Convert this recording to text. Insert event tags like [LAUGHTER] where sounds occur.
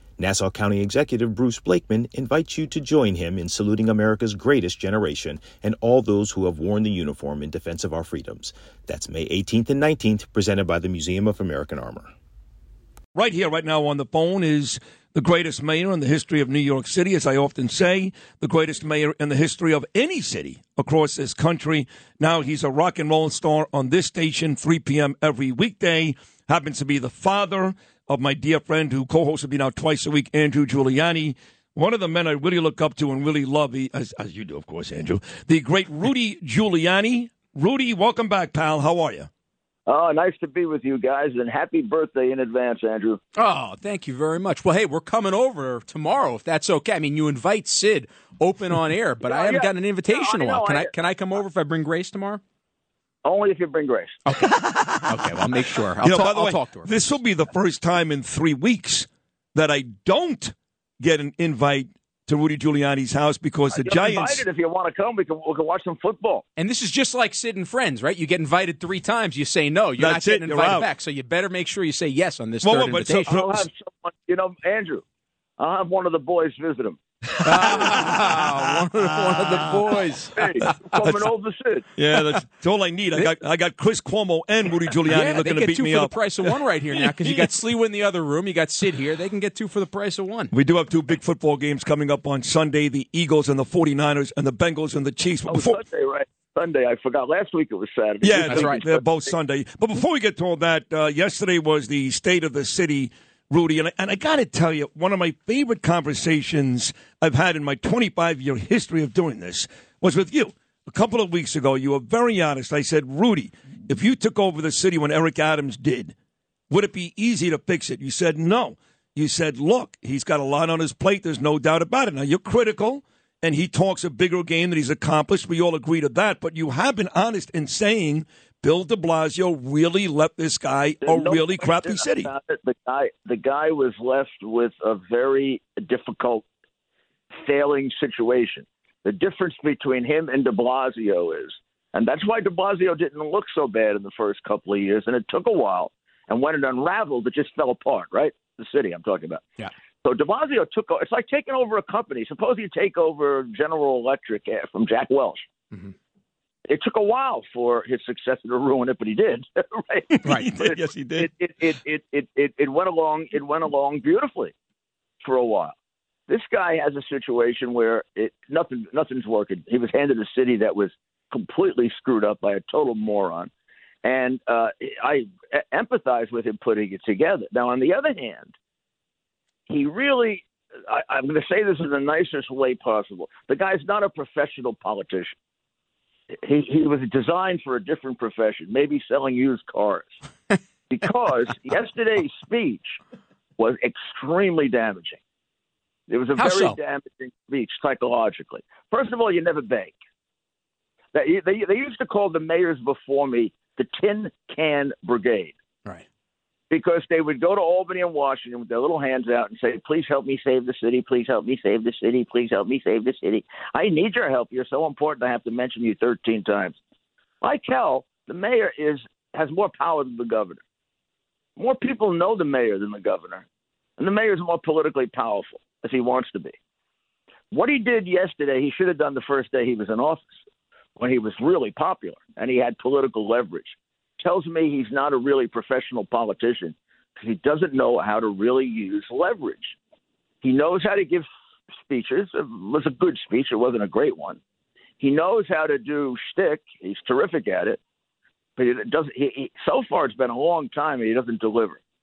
Nassau County Executive Bruce Blakeman invites you to join him in saluting America's greatest generation and all those who have worn the uniform in defense of our freedoms. That's May 18th and 19th, presented by the Museum of American Armor. Right here, right now on the phone is the greatest mayor in the history of New York City, as I often say, the greatest mayor in the history of any city across this country. Now he's a rock and roll star on this station, 3 p.m. every weekday. Happens to be the father of my dear friend who co-hosts with me now twice a week, Andrew Giuliani. One of the men I really look up to and really love, as, as you do, of course, Andrew, the great Rudy Giuliani. Rudy, welcome back, pal. How are you? Oh, nice to be with you guys, and happy birthday in advance, Andrew. Oh, thank you very much. Well, hey, we're coming over tomorrow, if that's okay. I mean, you invite Sid open on air, but I haven't yeah. gotten an invitation no, in a while. Can I, can I come over if I bring Grace tomorrow? Only if you bring Grace. Okay. okay, well, I'll make sure. I'll, you know, ta- I'll way, talk to her. This will be the first time in three weeks that I don't get an invite to Rudy Giuliani's house because the Giants. Invited if you want to come, we can we can watch some football. And this is just like Sid and Friends, right? You get invited three times, you say no, you're That's not getting it, invited back. So you better make sure you say yes on this well, third well, invitation. So, I'll have someone, you know, Andrew. I'll have one of the boys visit him ah, one, one, of the boys. [LAUGHS] Hey, coming over Sid. Yeah, that's, that's, all I need. I got I got Chris Cuomo and Rudy Giuliani yeah, looking to beat two me for up. the price of one right here now because you got Sliwa in the other room, you got Sid here. They can get two for the price of one. We do have two big football games coming up on Sunday: the Eagles and the 49ers, and the Bengals and the Chiefs. But oh, before, Sunday, right? Sunday. I forgot. Last week it was Saturday. Yeah, that's right. They're both Sunday. But before we get to all that, uh, yesterday was the State of the City Rudy. And I, and I got to tell you, one of my favorite conversations I've had in my 25 year history of doing this was with you. A couple of weeks ago, you were very honest. I said, Rudy, if you took over the city when Eric Adams did, would it be easy to fix it? You said, no. You said, look, he's got a lot on his plate. There's no doubt about it. Now, you're critical, and he talks a bigger game that he's accomplished. We all agree to that. But you have been honest in saying Bill de Blasio really left this guy There's a no really crappy city. The guy, the guy was left with a very difficult, failing situation. The difference between him and de Blasio is, and that's why de Blasio didn't look so bad in the first couple of years, and it took a while. And when it unraveled, it just fell apart, right? The city I'm talking about. Yeah. So de Blasio took, it's like taking over a company. Suppose you take over General Electric eh, from Jack Welch. Mm-hmm it took a while for his successor to ruin it, but he did. [LAUGHS] right? Right. Did. Yes, he did. It it, it it it it went along. It went along beautifully for a while. This guy has a situation where it nothing nothing's working. He was handed a city that was completely screwed up by a total moron, and uh, I empathize with him putting it together. Now, on the other hand, he really. I, I'm going to say this in the nicest way possible. The guy's not a professional politician he, he was designed for a different profession, maybe selling used cars. [LAUGHS] because yesterday's speech was extremely damaging. It was a How very so? damaging speech psychologically. First of all, you never beg. They, they, they used to call the mayors before me the Tin Can Brigade. Because they would go to Albany and Washington with their little hands out and say, "Please help me save the city. Please help me save the city. Please help me save the city. I need your help. You're so important. I have to mention you 13 times." Like hell, the mayor is has more power than the governor. More people know the mayor than the governor, and the mayor is more politically powerful as he wants to be. What he did yesterday, he should have done the first day he was in office, when he was really popular and he had political leverage tells me he's not a really professional politician because he doesn't know how to really use leverage. He knows how to give speeches. It was a good speech. It wasn't a great one. He knows how to do shtick. He's terrific at it. But it doesn't. He, he, so far, it's been a long time, and he doesn't deliver.